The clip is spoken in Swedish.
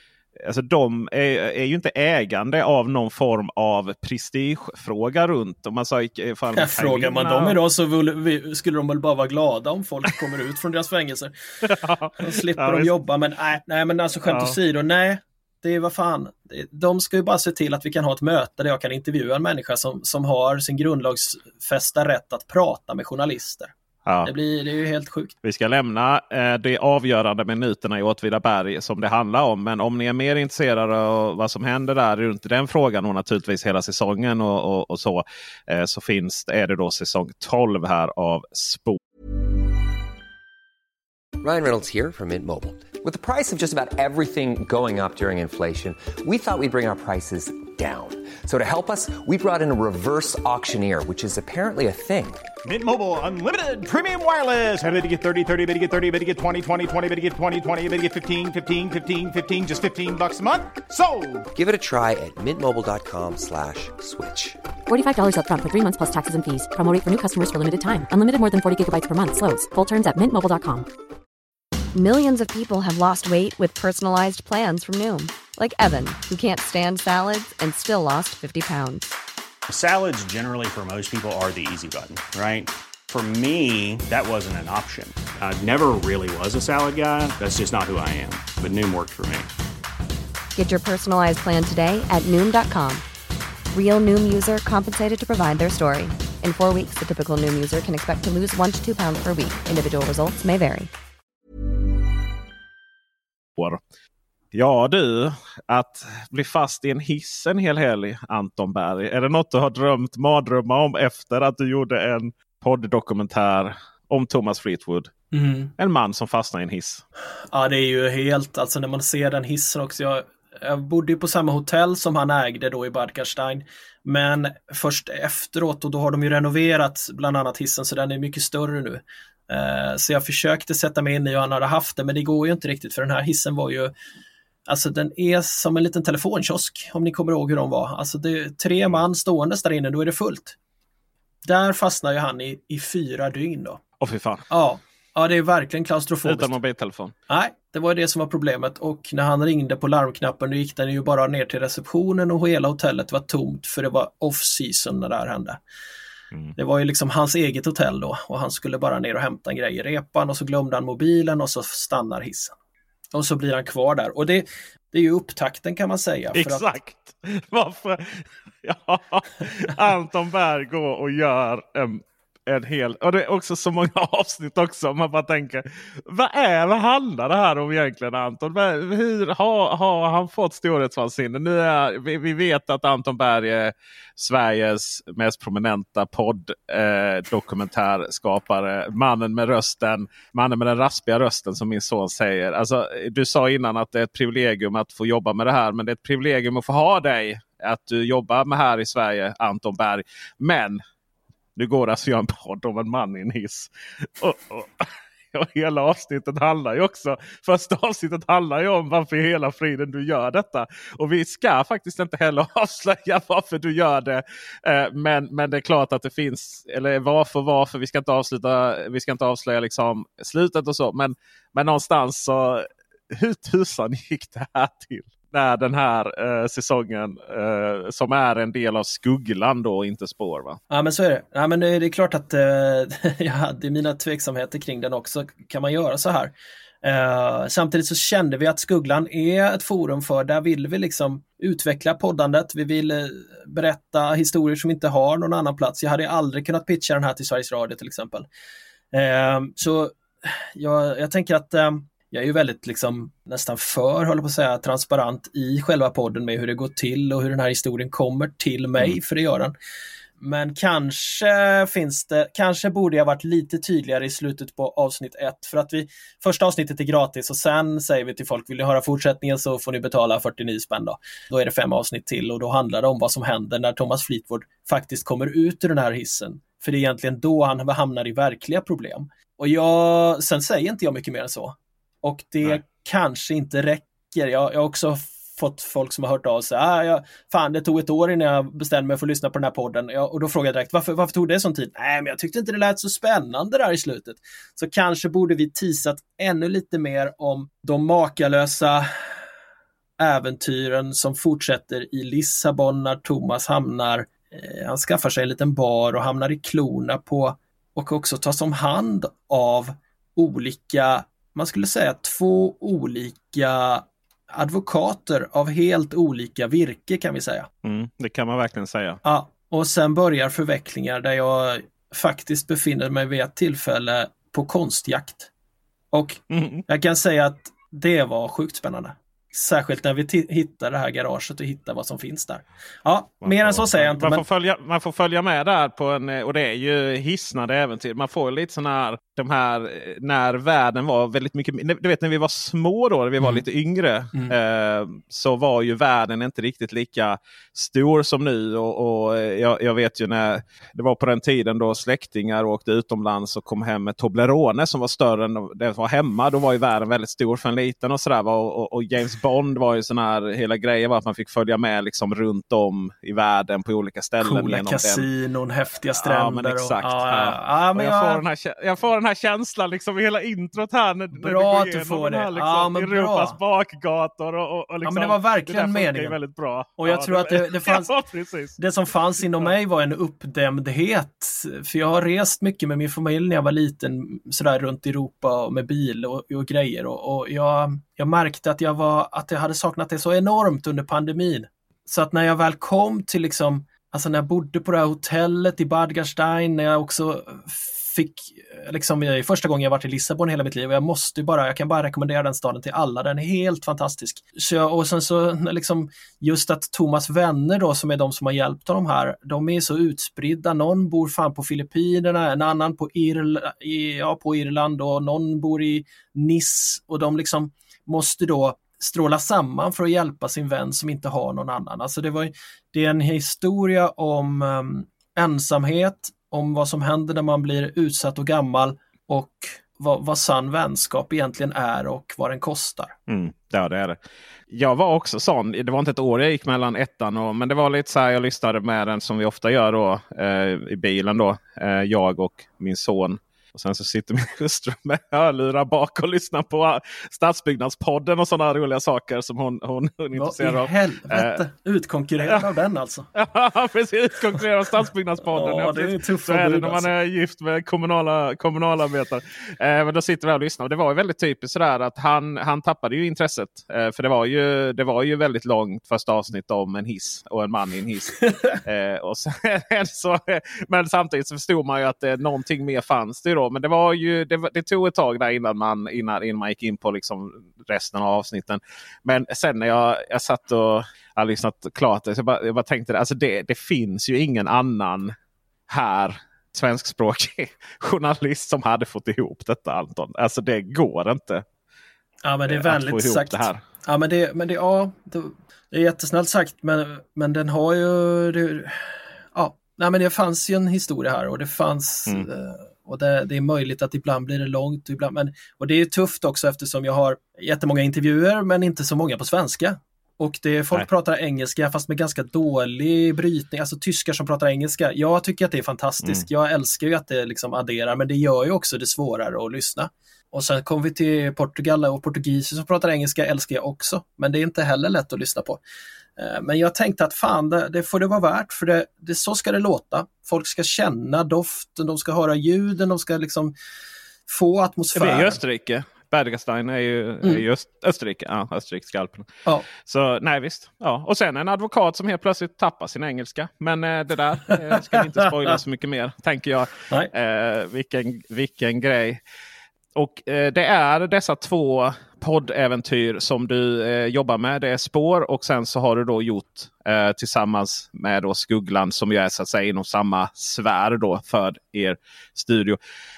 Alltså de är, är ju inte ägande av någon form av prestigefråga runt. Om man sa, fan, ja, frågar man dem idag så skulle de väl bara vara glada om folk kommer ut från deras fängelser. ja, slipper ja, de visst. jobba. Men nej, nej men alltså skämt ja. åsido, nej. Det är vad fan. De ska ju bara se till att vi kan ha ett möte där jag kan intervjua en människa som, som har sin grundlagsfästa rätt att prata med journalister. Ja. Det, blir, det är ju helt sjukt. Vi ska lämna eh, de avgörande minuterna i Åtvidaberg som det handlar om. Men om ni är mer intresserade av vad som händer där runt den frågan och naturligtvis hela säsongen och, och, och så. Eh, så finns är det då säsong 12 här av Spår. Ryan Reynolds här från Mint Mobile. Med the price of just about everything going up during inflation, we thought we'd bring our prices down. So to help us, we brought in a reverse auctioneer, which is apparently a thing. Mint Mobile unlimited premium wireless. Ready to get 30, 30, bit to get 30, bit to get 20, 20, 20, bit to get 20, 20, bit to get 15, 15, 15, 15 just 15 bucks a month. So, Give it a try at mintmobile.com/switch. slash $45 up front for 3 months plus taxes and fees. Promo for new customers for limited time. Unlimited more than 40 gigabytes per month slows. Full terms at mintmobile.com. Millions of people have lost weight with personalized plans from Noom, like Evan, who can't stand salads and still lost 50 pounds. Salads generally for most people are the easy button, right? For me, that wasn't an option. I never really was a salad guy. That's just not who I am. But Noom worked for me. Get your personalized plan today at Noom.com. Real Noom user compensated to provide their story. In four weeks, the typical Noom user can expect to lose one to two pounds per week. Individual results may vary. Ja du, att bli fast i en hiss en hel helg, Anton Berg. Är det något du har drömt mardrömmar om efter att du gjorde en podddokumentär om Thomas Fleetwood? Mm. En man som fastnar i en hiss. Ja, det är ju helt, alltså när man ser den hissen också. Jag, jag bodde ju på samma hotell som han ägde då i Bad Karstein. Men först efteråt och då har de ju renoverat bland annat hissen så den är mycket större nu. Eh, så jag försökte sätta mig in i hur han hade haft det men det går ju inte riktigt för den här hissen var ju Alltså den är som en liten telefonkiosk om ni kommer ihåg hur de var. Alltså det är tre man stående där inne, då är det fullt. Där fastnar ju han i, i fyra dygn då. Åh fy fan. Ja. ja, det är verkligen klaustrofobiskt. Utan mobiltelefon? Nej, det var det som var problemet och när han ringde på larmknappen då gick den ju bara ner till receptionen och hela hotellet var tomt för det var off season när det här hände. Mm. Det var ju liksom hans eget hotell då och han skulle bara ner och hämta en grej i repan och så glömde han mobilen och så stannar hissen. Och så blir han kvar där. Och det, det är ju upptakten kan man säga. Exakt! Att... Varför? Ja, Anton Berg går och gör en en hel... Och det är också så många avsnitt också. Man bara tänker. Vad är vad handlar det här om egentligen Anton? Hur har, har han fått storhetsvansinne? Nu är, vi, vi, vet att Anton Berg är Sveriges mest prominenta podd-dokumentärskapare. Eh, mannen med rösten. Mannen med den raspiga rösten som min son säger. Alltså, du sa innan att det är ett privilegium att få jobba med det här. Men det är ett privilegium att få ha dig. Att du jobbar med här i Sverige, Anton Berg. Men nu går det alltså att göra en podd om en man i en hiss. Och, och, och hela avsnittet handlar ju också. Första avsnittet handlar ju om varför i hela friden du gör detta. Och vi ska faktiskt inte heller avslöja varför du gör det. Eh, men, men det är klart att det finns, eller varför varför. Vi ska inte avsluta, vi ska inte avslöja liksom slutet och så. Men, men någonstans så hur tusan gick det här till? När den här eh, säsongen eh, som är en del av Skugglan då inte spår. Va? Ja men så är det. Ja, men det, är klart att eh, jag hade mina tveksamheter kring den också. Kan man göra så här? Eh, samtidigt så kände vi att Skugglan är ett forum för, där vill vi liksom utveckla poddandet. Vi vill eh, berätta historier som inte har någon annan plats. Jag hade aldrig kunnat pitcha den här till Sveriges Radio till exempel. Eh, så jag, jag tänker att eh, jag är ju väldigt liksom nästan för, håller på att säga, transparent i själva podden med hur det går till och hur den här historien kommer till mig, mm. för det gör den. Men kanske finns det, kanske borde jag varit lite tydligare i slutet på avsnitt ett. För att vi, första avsnittet är gratis och sen säger vi till folk, vill ni höra fortsättningen så får ni betala 49 spänn då. Då är det fem avsnitt till och då handlar det om vad som händer när Thomas Fleetwood faktiskt kommer ut ur den här hissen. För det är egentligen då han hamnar i verkliga problem. Och jag, sen säger inte jag mycket mer än så. Och det Nej. kanske inte räcker. Jag, jag har också fått folk som har hört av sig. Ah, jag, fan, det tog ett år innan jag bestämde mig för att lyssna på den här podden. Jag, och då frågade jag direkt, varför, varför tog det sån tid? Nej, men jag tyckte inte det lät så spännande där i slutet. Så kanske borde vi tisat ännu lite mer om de makalösa äventyren som fortsätter i Lissabon när Thomas hamnar, eh, han skaffar sig en liten bar och hamnar i klorna på och också tas om hand av olika, man skulle säga två olika advokater av helt olika virke kan vi säga. Mm, det kan man verkligen säga. Ja, och sen börjar förvecklingar där jag faktiskt befinner mig vid ett tillfälle på konstjakt. Och mm. jag kan säga att det var sjukt spännande. Särskilt när vi hittar det här garaget och hittar vad som finns där. Ja, man mer får, än så säger jag inte. Man, men... får följa, man får följa med där på en, och det är ju hisnande äventyr. Man får lite sådana här, de här när världen var väldigt mycket, du vet när vi var små då, när vi var mm. lite yngre. Mm. Eh, så var ju världen inte riktigt lika stor som nu. Och, och jag, jag, vet ju när det var på den tiden då släktingar åkte utomlands och kom hem med Toblerone som var större än det var hemma. Då var ju världen väldigt stor för en liten och sådär. Och, och, och James Bond var ju sån här, hela grejen var att man fick följa med liksom runt om i världen på olika ställen. Coola kasinon, häftiga stränder. Ja, men exakt. Och, ja, ja, men jag, jag, får den här, jag får den här känslan liksom i hela introt här. När, bra att du får det. Här, liksom, ja, men Europas bra. bakgator. Och, och, och liksom, ja, men det var verkligen det meningen. väldigt bra. Och jag tror att det, det fanns, det som fanns inom mig var en uppdämdhet. För jag har rest mycket med min familj när jag var liten, sådär runt Europa med bil och, och grejer. Och, och jag, jag märkte att jag, var, att jag hade saknat det så enormt under pandemin. Så att när jag väl kom till liksom, alltså när jag bodde på det här hotellet i Bad Gastein, när jag också fick, liksom, det är första gången jag varit i Lissabon hela mitt liv och jag måste bara, jag kan bara rekommendera den staden till alla, den är helt fantastisk. Så jag, och sen så liksom, just att Thomas vänner då som är de som har hjälpt honom här, de är så utspridda. Någon bor fan på Filippinerna, en annan på, Irl ja, på Irland och någon bor i Nice och de liksom måste då stråla samman för att hjälpa sin vän som inte har någon annan. Alltså det, var, det är en historia om um, ensamhet, om vad som händer när man blir utsatt och gammal och vad, vad sann vänskap egentligen är och vad den kostar. Mm, ja, det är det. Jag var också sån. Det var inte ett år jag gick mellan ettan och men det var lite så här. Jag lyssnade med den som vi ofta gör då eh, i bilen då. Eh, jag och min son och sen så sitter min hustru med hörlurar bak och lyssnar på Stadsbyggnadspodden och sådana roliga saker som hon, hon, hon är intresserad av. Vad i helvete! Eh, Utkonkurrerad av den alltså? ja, precis. Utkonkurrerad av Stadsbyggnadspodden. ja, det är tufft så är det när man alltså. är gift med kommunala, kommunalarbetare. Eh, men då sitter vi här och lyssnar. Och det var ju väldigt typiskt sådär att han, han tappade ju intresset. Eh, för det var, ju, det var ju väldigt långt första avsnitt om en hiss och en man i en hiss. eh, och sen, så, men samtidigt så förstod man ju att eh, någonting mer fanns det då men det, var ju, det, det, tog ett tag där innan man, innan, innan man gick in på liksom resten av avsnitten. Men sen när jag, jag satt och har lyssnat klart så jag bara, jag bara tänkte alltså det, det finns ju ingen annan här svenskspråkig journalist som hade fått ihop detta Anton. Alltså det går inte. Ja men det är vänligt sagt. Ja men det, men det, ja, det är jättesnällt sagt men, men den har ju... Det, ja, nej men det fanns ju en historia här och det fanns mm. eh, och det, det, är möjligt att ibland blir det långt. Ibland, men, och det är tufft också eftersom jag har jättemånga intervjuer men inte så många på svenska. Och det, folk Nej. pratar engelska fast med ganska dålig brytning, alltså tyskar som pratar engelska. Jag tycker att det är fantastiskt. Mm. Jag älskar ju att det liksom adderar men det gör ju också det svårare att lyssna. Och sen kom vi till Portugal och portugiser som pratar engelska älskar jag också. Men det är inte heller lätt att lyssna på. Eh, men jag tänkte att fan, det, det får det vara värt för det, det, så ska det låta. Folk ska känna doften, de ska höra ljuden, de ska liksom få atmosfären. Det är ju Österrike. Bergastein är ju, mm. är ju Öst, Österrike. Ja, Österrikiska alperna. Ja. Så nej visst. Ja. Och sen en advokat som helt plötsligt tappar sin engelska. Men eh, det där eh, ska vi inte spoila så mycket mer. Tänker jag. Eh, vilken, vilken grej. Och eh, det är dessa två poddäventyr som du eh, jobbar med. Det är Spår och sen så har du då gjort eh, tillsammans med då Skuggland som ju är så att säga inom samma sfär då för er studio.